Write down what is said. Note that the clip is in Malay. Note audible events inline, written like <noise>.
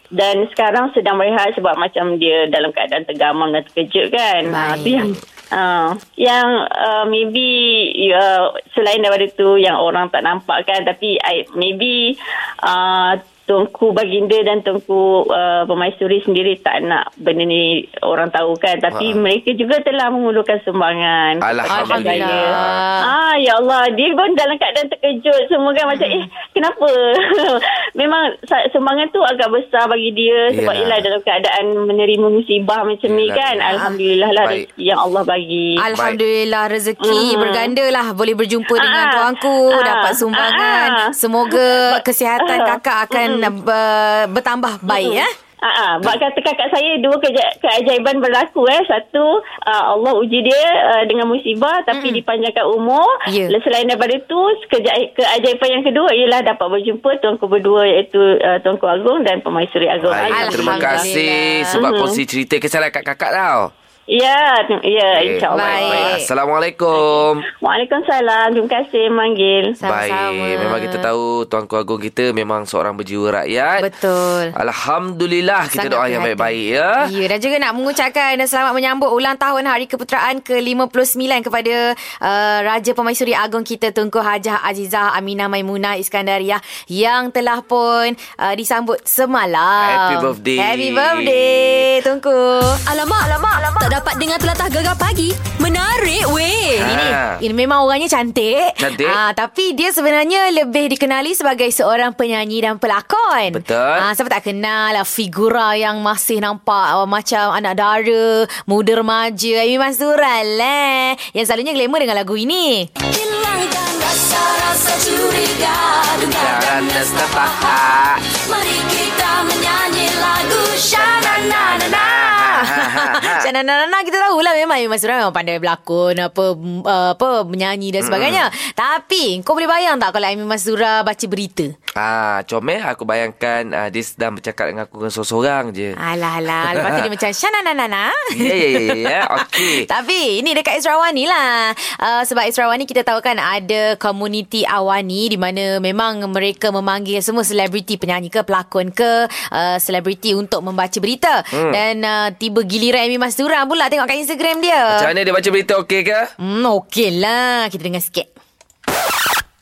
dan sekarang sedang berehat sebab macam dia dalam keadaan tergamam dan terkejut kan. Baik. Ah, tu yang Uh, yang uh, maybe uh, selain daripada tu yang orang tak nampak kan tapi I, maybe uh, Tunku Baginda dan Tunku uh, Pemaisuri sendiri tak nak benda ni orang tahu kan tapi Ha. mereka juga telah mengulurkan sumbangan kepada Alhamdulillah. saya. Ah ya Allah dia pun dalam keadaan terkejut semua kan Hmm. macam eh kenapa <laughs> memang sa- sumbangan tu agak besar bagi dia sebab Yelah. ialah dalam keadaan menerima musibah macam ni Yelah, kan yelah. alhamdulillah lah Baik. rezeki yang Allah bagi Alhamdulillah rezeki Mm. berganda lah boleh berjumpa Ah, dengan ah. tuanku Ah, dapat sumbangan ah, ah. <laughs> semoga Ba- kesihatan ah, kakak akan ber- bertambah baik ya. Ah, ah, bab kata kakak saya dua keja- keajaiban berlaku eh. Satu, ah, Allah uji dia ah, dengan musibah tapi dipanjangkan umur. Hmm. Ya. Selain daripada tu, keja- keajaiban yang kedua ialah dapat berjumpa tuanku berdua iaitu ah, Tuanku Agong dan Pemaisuri Agong. Baik, terima Alhamdulillah. kasih sebab Hmm. kongsi cerita kisah kakak-kakak tau. Ya, tu- ya Okey, insyaAllah. Baik. Assalamualaikum. Waalaikumsalam. Terima kasih manggil. Sama-sama. Baik, memang kita tahu Tuanku Agong kita memang seorang berjiwa rakyat. Betul. Alhamdulillah kita Sangat doa yang prihatin. baik-baik ya. Ya, dan juga nak mengucapkan dan selamat menyambut ulang tahun Hari Keputeraan ke-59 kepada uh, Raja Pemaisuri Agong kita Tunku Hajah Azizah Aminah Maimunah Iskandariah yang telah pun uh, disambut semalam. Happy birthday. Happy birthday Tunku. Alamak, alamak, alamak. Tak dapat dengar telatah gegar pagi. Menarik weh. Ha. Ini, ini memang orangnya cantik. Cantik. Ah, tapi dia sebenarnya lebih dikenali sebagai seorang penyanyi dan pelakon. Betul. Ah, siapa tak kenal lah figura yang masih nampak uh, macam anak dara, muda remaja. Aimi Mazura lah. Yang selalunya glamour dengan lagu ini. Hilangkan rasa-rasa curiga, duga Jangan dan rasa tetap paha. Mari kita menyanyi lagu Shananana. Ha, <laughs> Macam Nana kita tahulah memang Aimi Mazura memang pandai berlakon, apa m- uh, apa menyanyi dan sebagainya. Tapi kau boleh bayang tak kalau Aimi Mazura baca berita? Ah, comel aku bayangkan ah, dia sedang bercakap dengan aku dengan seorang je. Alah alah Lepas tu dia macam Shananana Ya, ya, ya, ya. Okey. <laughs> Tapi ini dekat Isra Awani lah uh, Sebab Isra Awani kita tahu kan Ada komuniti Awani Di mana memang mereka memanggil Semua selebriti penyanyi ke pelakon ke uh, Selebriti untuk membaca berita hmm. Dan uh, tiba giliran Amy Mastura pula Tengok kat Instagram dia Macam mana dia baca berita okey ke? Hmm, okey lah Kita dengar sikit